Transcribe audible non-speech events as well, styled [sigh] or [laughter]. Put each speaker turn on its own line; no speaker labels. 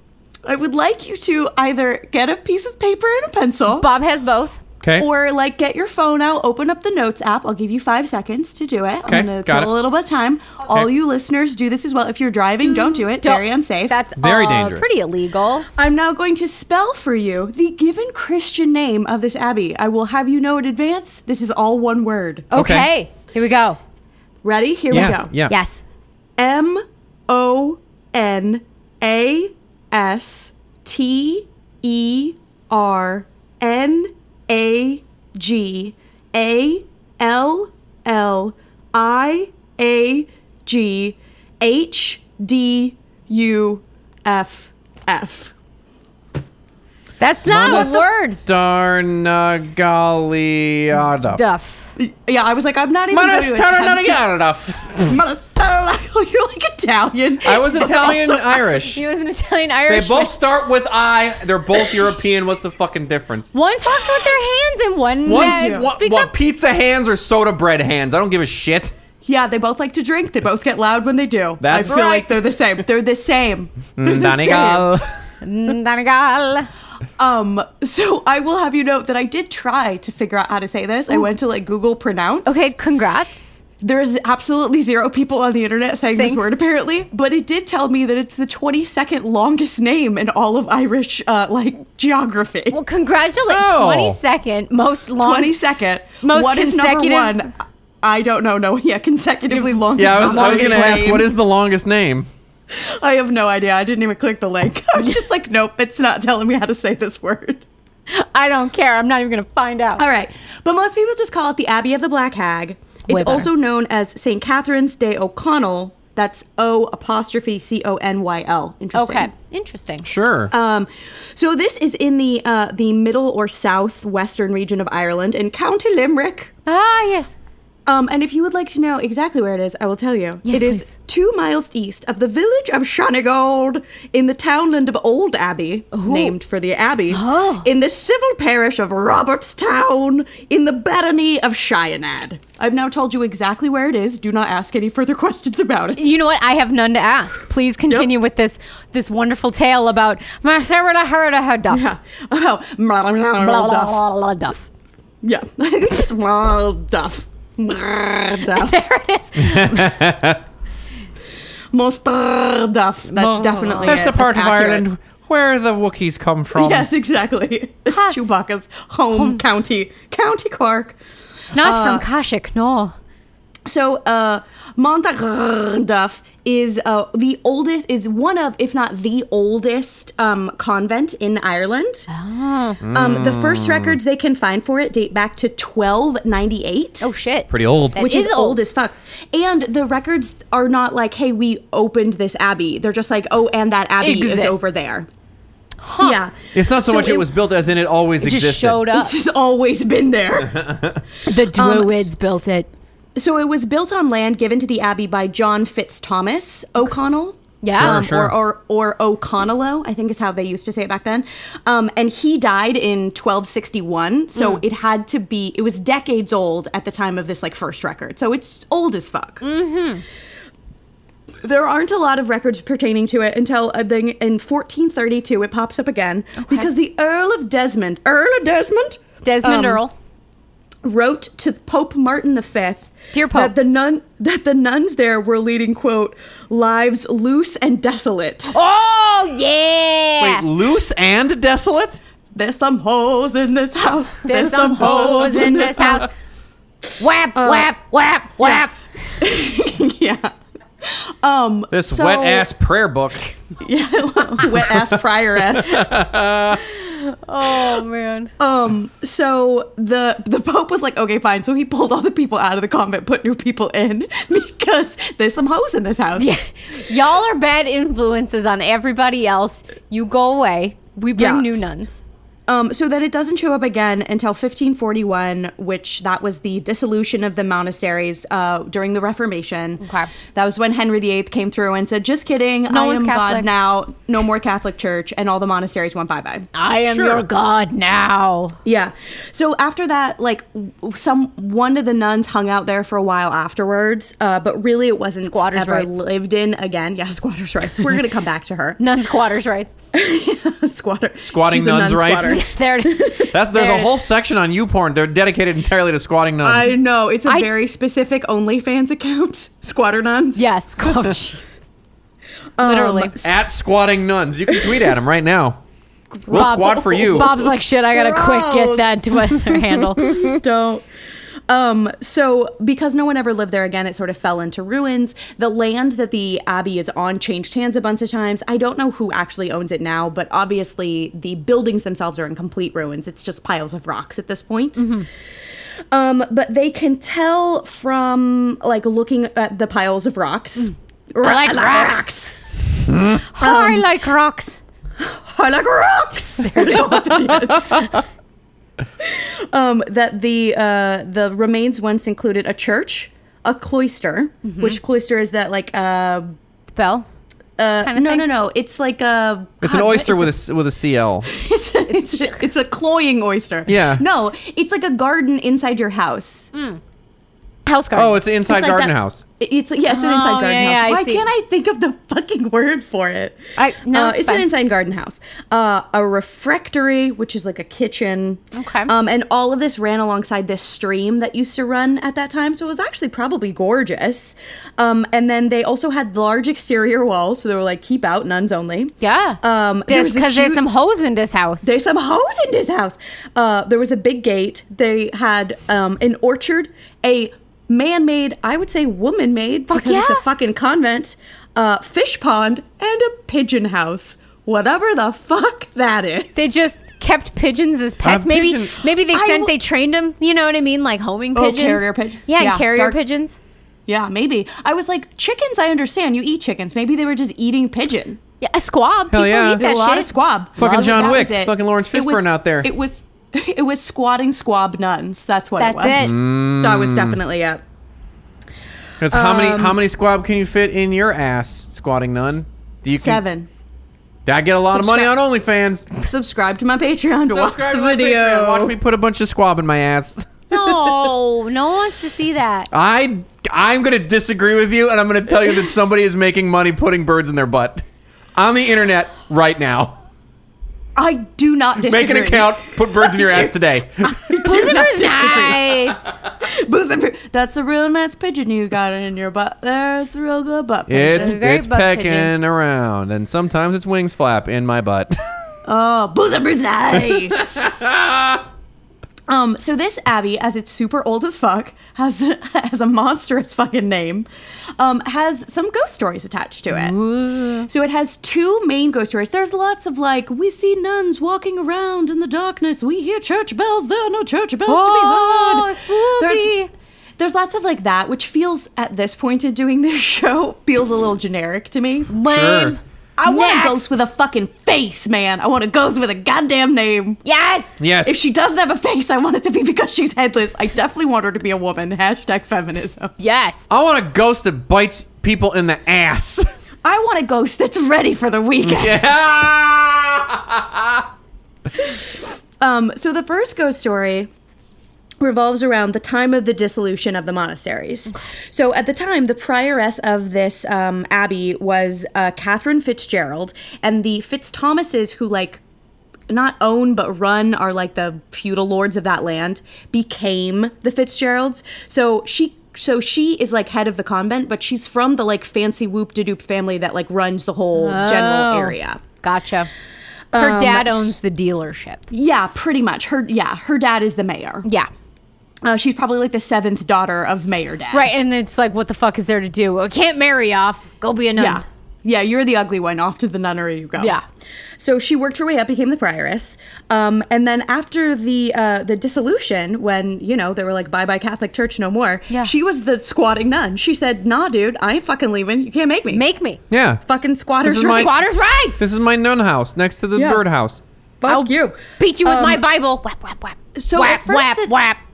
I would like you to either get a piece of paper and a pencil.
Bob has both.
Okay.
Or like get your phone out, open up the notes app. I'll give you five seconds to do it.
Okay,
I'm gonna
got
kill
it.
a little bit of time. All you listeners do this as well. If you're driving, don't do it.
Don't-
Very unsafe.
That's
Very
uh,
dangerous.
Pretty illegal.
I'm now going to spell for you the given Christian name of this abbey. I will have you know in advance. This is all one word.
Okay.
Okay.
Here we go.
Ready? Here
Yes.
we go.
Yeah.
Yes.
M O N A S T E R N A G A L L I A G H D U F F.
That's not a word.
Monastarnagaliada.
Duff.
Yeah, I was like, I'm not even going to attempt to-
Monastarnagaliada.
Monastero. [laughs] You're like Italian.
I was
But
Italian
also-
Irish.
[laughs] He was an Italian
They
Irish.
both start with I. They're both European. What's the fucking difference?
One talks with their hands and one,
One's
uh,
one,
speaks
one
up.
pizza hands or soda bread hands. I don't give a shit.
Yeah, they both like to drink. They both get loud when they do.
That's
I feel
right. Mm,
like they're the same. They're the
[laughs]
same. They're the
Donegal.
Donegal.
Um, so [laughs] I will have you note that I did try to figure out how to say this. I went to like Google pronounce.
Okay, congrats.
There's absolutely zero people on the internet saying this
Thank-
word apparently, but it did tell me that it's the 22nd longest name in all of Irish uh, like geography.
Well, congratulate
Oh.
22nd most long.
22nd.
Most
what is number
consecutive-
one? I don't know. No, yeah, consecutively longest.
Yeah, I was, I was
longest
gonna ask,
name.
what is the longest name?
I have no idea. I didn't even click the link. [laughs] I was just like, nope, it's not telling me how to say this word.
I don't care. I'm not even going to find out.
All right. But most people just call it the Abbey of the Black Hag. It's
Way better.
also known as St. Catherine's de O'Connell. That's O apostrophe C O N Y L. Interesting.
Okay, interesting.
Sure.
Um, so this is in the uh, the middle or southwestern region of Ireland in County Limerick.
Ah, yes.
Um, and if you would like to know exactly where it is, I will tell you.
Yes,
It is
please.
two miles east of the village of Shanigold in the townland of Old Abbey, named for the abbey,
Oh.
in the civil parish of Robertstown in the barony of Cheyennad. I've now told you exactly where it is. Do not ask any further [laughs] questions about it.
You know what? I have none to ask. Please continue with this this wonderful tale about Masarada Harada Ha Duff.
[laughs] Yeah. Oh, blah, blah,
Blah,
blah, blah,
blah,
duff.
blah, blah, duff.
Yeah. [laughs] Just blah, duff. Blah, [laughs] duff.
There it is.
[laughs] Monster duff. That's definitely
That's
it.
the part of
accurate.
Ireland where the Wookiees come from.
[laughs] Yes, exactly. [laughs] It's Chewbacca's home, county, County Cork.
It's not from Kashik, no.
So, uh, Montagrduff is uh, the oldest, is one of, if not the oldest, um, convent in Ireland. Um, the first
Hmm.
records they can find for it date back to 1298.
Oh, shit.
Pretty old.
That
which is, old as fuck. And the records are not like, hey, we opened this abbey. They're just like, oh, and that abbey
Exists.
is over there. Yeah.
It's not so, much it,
it-
was built as in it always
It
existed.
just showed [laughs] up.
It's just always been there. [laughs]
[laughs] The Druids built it.
So it was built on land given to the abbey by John Fitz Thomas O'Connell.
Yeah.
um,
Sure, sure.
Or, or or O'Connello, I think is how they used to say it back then. Um, and he died in 1261, so
Mm.
it had to be. It was decades old at the time of this like first record, so it's old as fuck.
Mm-hmm.
There aren't a lot of records pertaining to it until uh, then in 1432 it pops up again because the Earl of Desmond, Earl of Desmond,
Desmond
um,
Earl.
wrote to Pope Martin V.
Dear Pope.
that the nun that the nuns there were leading quote lives loose and desolate.
Oh, yeah.
Wait, loose and desolate?
There's some hoes in this house.
There's some hoes in this house. Uh, Whap, whap, whap, whap.
[laughs] yeah. Um,
This
so-
wet ass prayer book.
yeah, [laughs] wet ass prioress.
[laughs]
Oh, man.
Um, so the the Pope was like, okay, fine. So he pulled all the people out of the convent, put new people in [laughs] because there's some hoes in this house.
Yeah. Y'all are bad influences on everybody else. You go away. We bring
Yeah.
new nuns.
Um, so that it doesn't show up again until 1541, which that was the dissolution of the monasteries uh, during the Reformation.
Okay.
That was when Henry VIII came through and said, "Just kidding, I
one's
am
Catholic."
God now. No more Catholic Church," and all the monasteries went bye bye.
I am
Sure.
your god now.
Yeah. So after that, like w- some one of the nuns hung out there for a while afterwards, uh, but really it wasn't
Squatters'
ever
rights.
lived in again. Yeah, [laughs] squatters' rights. We're gonna come back to her. [laughs]
Nuns' quarters rights.
Squatter.
Squatting
She's a
nuns'
nun
rights.
squatter.
There, there it [laughs] is.
That's there's
There
a
it is.
whole section on YouPorn. They're dedicated entirely to squatting nuns.
I know it's a
I-
very specific OnlyFans account. Squatter nuns. [laughs]
Yes. Oh, jeez.
Um,
Literally.
at squatting nuns. You can tweet at them right now. We'll
Bob-
squat for you.
Bob's like, shit, I gotta quick get
Gross.
that Twitter
[laughs]
handle.
please don't. Um, so because no one ever lived there again, it sort of fell into ruins. The land that the abbey is on changed hands a bunch of times. I don't know who actually owns it now, but obviously the buildings themselves are in complete ruins. It's just piles of rocks at this point. Um, but they can tell from like looking at the piles of rocks. Mm. I
like rocks. Oh, I like rocks.
I like [laughs] rocks. [laughs] um, that the uh, the remains once included a church, a cloister, which cloister is that like uh,
Bell.
uh
Kinda
no
thing?
no no it's like a
It's an
God, what
oyster
is
with a s- with a CL.
the- [laughs] it's a, it's, a, it's a cloying oyster
Yeah.
no it's like a garden inside your house
House garden.
Oh, it's an inside
It's like
garden
that-
house.
It- It's yeah, it's an
Oh,
inside garden
yeah, yeah,
house.
I
Why
see.
can't I think of the fucking word for it?
I- no,
Uh,
it's
it's,
fine.
an inside garden house. Uh, a refectory, which is like a kitchen.
Okay.
Um, and all of this ran alongside this stream that used to run at that time, so it was actually probably gorgeous. Um, and then they also had large exterior walls, so they were like keep out, nuns only.
yeah.
Um, there
because
was a
there's
huge-
some hoes in this house.
there's some hoes in this house. Uh, there was a big gate. They had um, an orchard, a man-made, I would say woman-made,
Fuck
because it's a
yeah.
fucking convent, uh, fish pond, and a pigeon house. Whatever the fuck that is.
They just kept pigeons as pets.
Uh,
maybe
pigeon-
maybe they
I
sent
will-
they trained them. You know what I mean? Like homing
Oh,
pigeons,
carrier pigeon.
Yeah, and
Yeah,
carrier
dark-
pigeons.
Yeah, maybe. I was like, chickens. I understand. You eat chickens. Maybe they were just eating pigeon.
Yeah, a squab.
Hell
People
yeah.
eat that
a lot
shit.
of squab.
Fucking
Loves-
John
that
Wick,
was it.
fucking Lawrence
It was-
Fishburne out there.
It was, [laughs] it was squatting squab nuns. That's what
That's
it was.
it.
Mm.
That was definitely it.
It's how many
Um,
how many squab can you fit in your ass? Squatting nun. You can-
Seven.
I get a lot of money on
Subscribe.
OnlyFans.
subscribe to my Patreon to watch
Subscribe
the
to my
video.
Patreon. Watch me put a bunch of squab in my ass.
No, no one wants to see that.
I I'm gonna disagree with you, and I'm gonna tell you that somebody is making money putting birds in their butt on the internet right now.
I do not disagree.
Make an
[laughs]
account, put birds in your ass today.
Booziner's nice.
Boozer- That's a real nice pigeon you got in your butt. There's a real good butt. pigeon.
It's
a very
it's
butt
pecking
pigeon.
around, and sometimes its wings flap in my butt.
Oh, Boozer
[laughs]
nice. um, so this abbey, as it's super old as fuck, has [laughs] has a monstrous fucking name. Um, has some ghost stories attached to it. So it has two main ghost stories. There's lots of like, we see nuns walking around in the darkness. We hear church bells. There are no church bells
Oh,
to be heard. There's,
spooky.
there's lots of like that, which feels at this point in doing this [laughs] show feels a little generic to me.
Lame.
I want a
Next.
ghost with a fucking face, man. I want a ghost with a goddamn name.
Yes.
yes.
If she doesn't have a face, I want it to be because she's headless. I definitely want her to be a woman. Hashtag feminism.
Yes.
I want a ghost that bites people in the ass.
I want a ghost that's ready for the weekend. Um, so the first ghost story revolves around the time of the dissolution of the monasteries. So at the time, the prioress of this um, abbey was uh, Catherine Fitzgerald, and the Fitzthomases, who like not own but run are like the feudal lords of that land, became the Fitzgeralds. So she. So she is like head of the convent, but she's from the like fancy whoop de doop family that like runs the whole general
Oh.
area.
Gotcha. Her dad
s-
owns the dealership.
Yeah, pretty much. Her yeah, her dad is the mayor.
Yeah.
Uh, she's probably like the seventh daughter of Mayor Dad.
Right. And it's like, what the fuck is there to do? I can't marry off. Go be a nun.
Yeah. Yeah, you're the ugly one. Off to the nunnery you go.
Yeah.
So she worked her way up, became the prioress, um, and then after the uh, the dissolution, when you know they were like, "Bye bye Catholic Church, no more."
Yeah.
She was the squatting nun. She said, "Nah, dude, I ain't fucking leaving. You can't make me.
Make me.
yeah.
fucking
This
squatters
is my-
rights.
Squatters' rights.
This is my nun house next to the
Yeah.
bird house.
Fuck you."
Beat you with
Um,
my Bible. Whap, whap, whap.
So
whap,
at first
whap,
the-
whap.